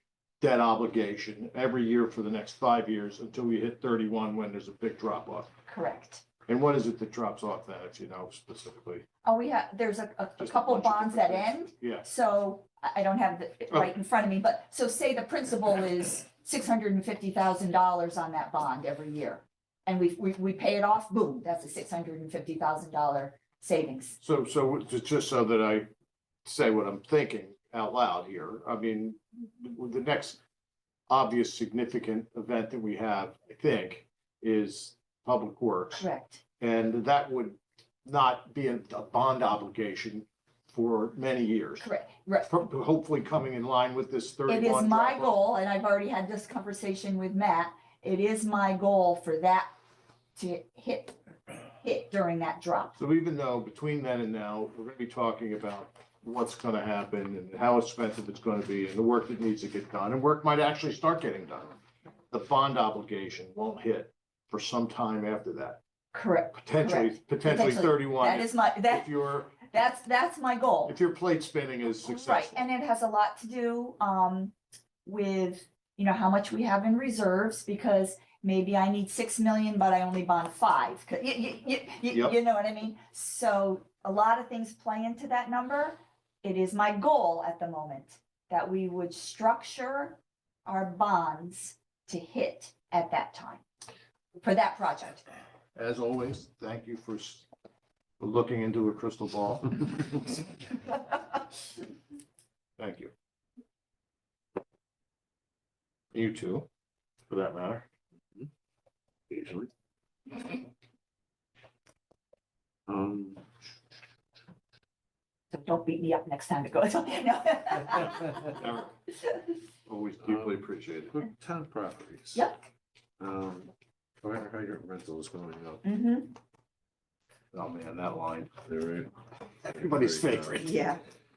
debt obligation every year for the next five years until we hit thirty-one, when there's a big drop off. Correct. And what is it that drops off that, if you know specifically? Oh, we have, there's a, a- a Just a couple bunch of bonds that different Oh. end, Yeah, so I, I don't have it right in front of me, but, so say the principal is six hundred and fifty thousand dollars on that bond every year. And we, we, we pay it off, boom, that's a six hundred and fifty thousand dollar savings. so, so it's just so that I say what I'm thinking out loud here, I mean, with the next obvious significant event that we have, I think, is Public Works. Correct. And that would not be a a bond obligation for many years. Correct, right. Pro- Hopefully coming in line with this It thirty-one. is my drop-off. goal, and I've already had this conversation with Matt, it is my goal for that to hit, hit during that drop. So even though between then and now, we're gonna be talking about what's gonna happen and how expensive it's gonna be and the work that needs to get done, and work might actually start getting done. The bond obligation won't hit for some time after that, Correct. potentially, potentially Potentially. That thirty-one. is my, that, If your, that's, that's my goal. if your plate spinning is Right, successful. and it has a lot to do, um, with, you know, how much we have in reserves, because maybe I need six million, but I only bond five, 'cause you, you, you, you, Yep. you know what I mean? So a lot of things play into that number. It is my goal at the moment that we would structure our bonds to hit at that time for that project. As always, thank you for s- for looking into a crystal ball. Thank you. You too, for that matter. Usually. Um, So don't beat me up next time it goes on. No. Always deeply appreciated. quick town properties. Yep. Um, fire hydrant rental is going up. Mhm. Oh, man, that line. There is- Everybody's there is, uh, favorite. Yeah.